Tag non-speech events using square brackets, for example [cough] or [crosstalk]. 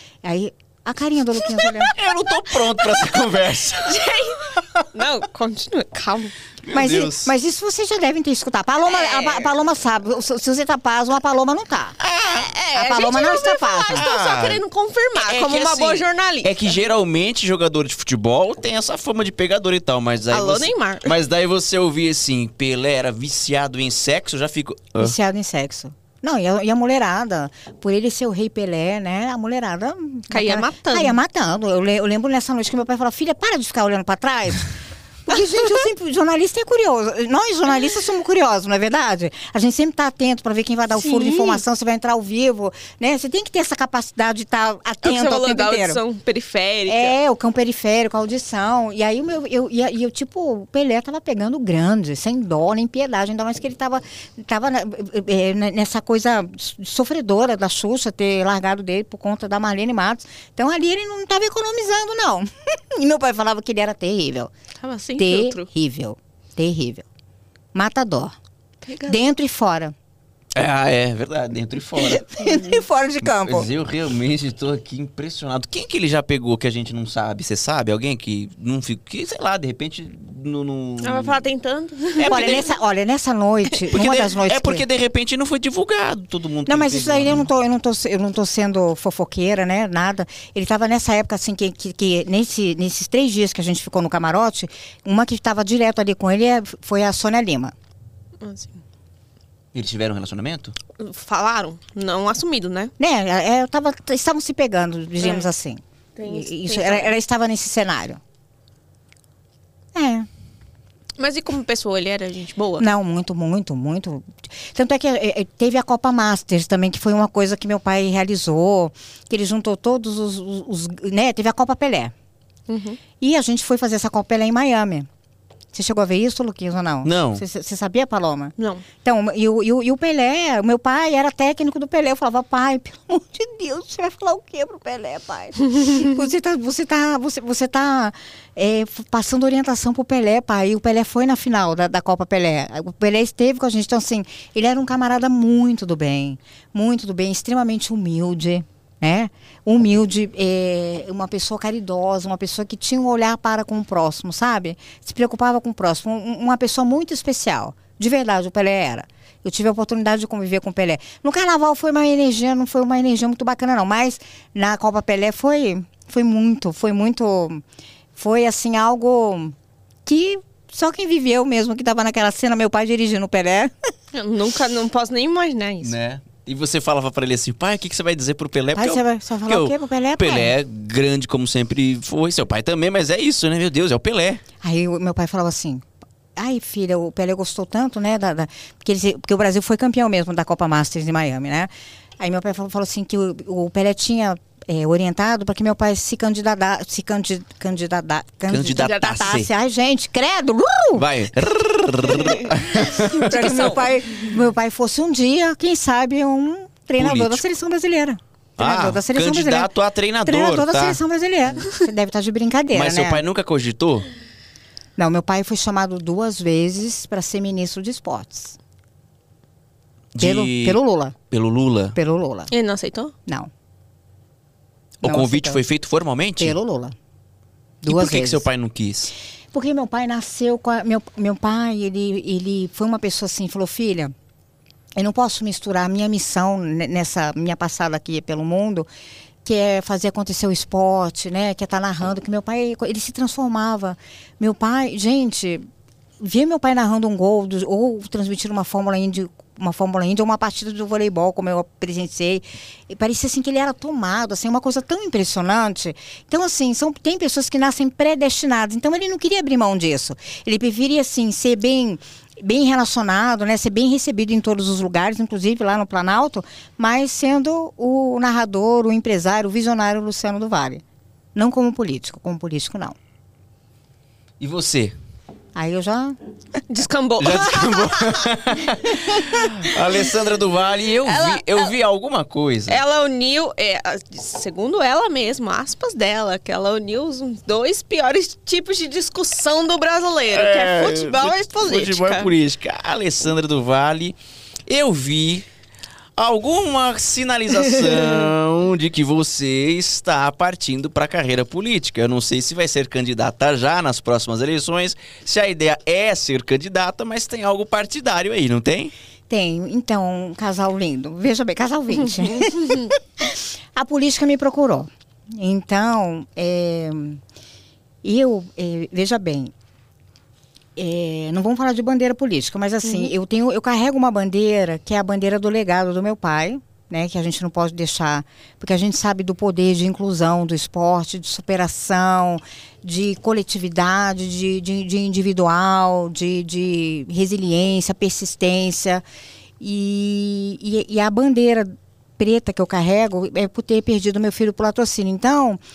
Aí a carinha do Luquinhas olhando. [laughs] Eu não tô pronto pra essa conversa. [laughs] Não, continua, calma. Meu mas, i- mas isso vocês já devem ter escutado. A Paloma, a, Pa- a Paloma sabe. Se, você tá pasmo, a Paloma não tá. É, A Paloma gente não ouviu está pasma. Estou só Ah, querendo confirmar, é como que uma assim, boa jornalista. É que geralmente jogador de futebol tem essa fama de pegador e tal, mas aí Alô, você, Neymar. Mas daí você ouvir assim, Pelé era viciado em sexo, eu já fico. ah, Viciado em sexo. Não, e a, e a mulherada, por ele ser o rei Pelé, né? A mulherada. Caía matando. Caía matando. Eu, le- eu lembro nessa noite que meu pai falou: filha, para de ficar olhando pra trás. [laughs] Porque, gente, eu sempre, jornalista é curioso. Nós, jornalistas, somos curiosos, não é verdade? A gente sempre está atento para ver quem vai dar o furo de Sim. informação, se vai entrar ao vivo, né? Você tem que ter essa capacidade de estar É o que atento ao tempo da inteiro. audição periférica. É, o campo periférico, a audição. E aí, o meu, eu, e, eu, tipo, o Pelé tava pegando grande, sem dó, nem piedade. Ainda mais que ele tava, tava eh, eh, nessa coisa sofredora da Xuxa ter largado dele por conta da Marlene Matos. Então ali ele não tava economizando, não. [laughs] e meu pai falava que ele era terrível. Tava sem filtro. Terrível. Terrível. Matador. Dentro e fora. Ah, é verdade, dentro e fora. [laughs] Dentro e fora de campo. Mas eu realmente estou aqui impressionado. Quem que ele já pegou que a gente não sabe? Você sabe? Alguém que não fica. Que, sei lá, de repente. No, no... Ela vai falar tentando. É porque olha, de- nessa, olha, nessa noite, porque uma de- das noites É porque que... de repente não foi divulgado todo mundo. Não, mas isso aí pegou, eu não né? tô, eu não tô, eu não tô sendo fofoqueira, né? Nada. Ele tava nessa época, assim, que, que, que nesse, nesses três dias que a gente ficou no camarote, uma que estava direto ali com ele é- foi a Sônia Lima. Assim, Eles tiveram um relacionamento? Falaram? Não assumido, né? Né? é, Eu tava, estavam se pegando, digamos É. assim. Tem isso, isso, tem ela, ela estava nesse cenário. É. Mas e como pessoa, ele era gente boa? Não, muito, muito, muito. Tanto é que é, é, teve a Copa Masters também, que foi uma coisa que meu pai realizou, que ele juntou todos os. os- os- né? Teve a Copa Pelé. Uhum. E a gente foi fazer essa Copa Pelé em Miami. Você chegou a ver isso, Luquinhas, ou não? Não. Você, você sabia, Paloma? Não. Então, e o, e, o, e o Pelé, o meu pai era técnico do Pelé. Eu falava, pai, pelo [laughs] amor de Deus, você vai falar o quê pro Pelé, pai? [laughs] você tá, você tá, você, você tá é, passando orientação pro Pelé, pai. E o Pelé foi na final da, da Copa Pelé. O Pelé esteve com a gente. Então, assim, ele era um camarada muito do bem. Muito do bem, extremamente humilde. Né? Humilde, é, uma pessoa caridosa, uma pessoa que tinha um olhar para com o próximo, sabe? Se preocupava com o próximo, um- uma pessoa muito especial. De verdade, o Pelé era. Eu tive a oportunidade de conviver com o Pelé. No carnaval foi uma energia, não foi uma energia muito bacana, não. Mas na Copa Pelé foi, foi muito, foi muito. Foi assim, algo que só quem viveu mesmo, que estava naquela cena, meu pai dirigindo o Pelé. Eu [laughs] nunca, não posso nem imaginar isso. Né? E você falava pra ele assim, pai, o que, que você vai dizer pro Pelé? Pai, Porque você eu- vai, vai falar o quê pro Pelé, pai? Pelé é grande como sempre foi, seu pai também, mas é isso, né? Meu Deus, é o Pelé. Aí o meu pai falava assim. Ai, filha, o Pelé gostou tanto, né? Da, da- porque, ele- porque o Brasil foi campeão mesmo da Copa Masters em Miami, né? Aí meu pai falou, falou assim que o, o Pelé tinha é, orientado para que meu pai se candidata, se candi, candidata, Candidatasse. Ai, gente, credo! Uh! Vai. [laughs] Para que meu pai, meu pai fosse um dia, quem sabe, um treinador da Político. seleção brasileira. Treinador Ah, da seleção brasileira. candidato a treinador, Treinador da tá? seleção brasileira. Você deve estar de brincadeira, Mas né? seu pai nunca cogitou? Não, meu pai foi chamado duas vezes para ser ministro de esportes. De- Pelo, pelo Lula. Pelo Lula? Pelo Lula. Ele não aceitou? Não. O Não convite aceitou. foi feito formalmente? Pelo Lula. E Duas por que, que vezes. seu pai não quis? Porque meu pai nasceu com a, meu, meu pai, ele, ele foi uma pessoa assim, falou, filha, eu não posso misturar a minha missão ne- nessa minha passada aqui pelo mundo, que é fazer acontecer o esporte, né? Que é estar narrando, que meu pai, ele se transformava. Meu pai, gente, ver meu pai narrando um gol do- ou transmitir uma Fórmula Indy, uma Fórmula Indy ou uma partida de voleibol, como eu presenciei, e parecia assim que ele era tomado, assim, uma coisa tão impressionante. Então, assim, são, tem pessoas que nascem predestinadas. Então, ele não queria abrir mão disso. Ele preferia, assim, ser bem bem relacionado, né, ser bem recebido em todos os lugares, inclusive lá no Planalto, mas sendo o narrador, o empresário, o visionário Luciano do Vale. Não como político, como político não. E você? Aí eu já Descambou. Já descambou? [laughs] Alessandra do Vale, eu Ela- vi, eu vi alguma coisa. Ela uniu, é, a- segundo ela mesma, aspas dela, que ela uniu os dois piores tipos de discussão do brasileiro, que é futebol e fut- política. Futebol e política. Alessandra do Vale, eu vi alguma sinalização [laughs] de que você está partindo para a carreira política. Eu não sei se vai ser candidata já nas próximas eleições, se a ideia é ser candidata, mas tem algo partidário aí, não tem? tenho. Então, um casal lindo. Veja bem, casal 20. [laughs] [laughs] a política me procurou. Então, é, eu, é, veja bem, é, não vamos falar de bandeira política, mas assim, eu tenho, eu carrego uma bandeira que é a bandeira do legado do meu pai, né, que a gente não pode deixar, porque a gente sabe do poder de inclusão do esporte, de superação, de coletividade, de, de, de individual, de, de resiliência, persistência. E, e, e, a bandeira preta que eu carrego é por ter perdido meu filho por latrocínio. Então,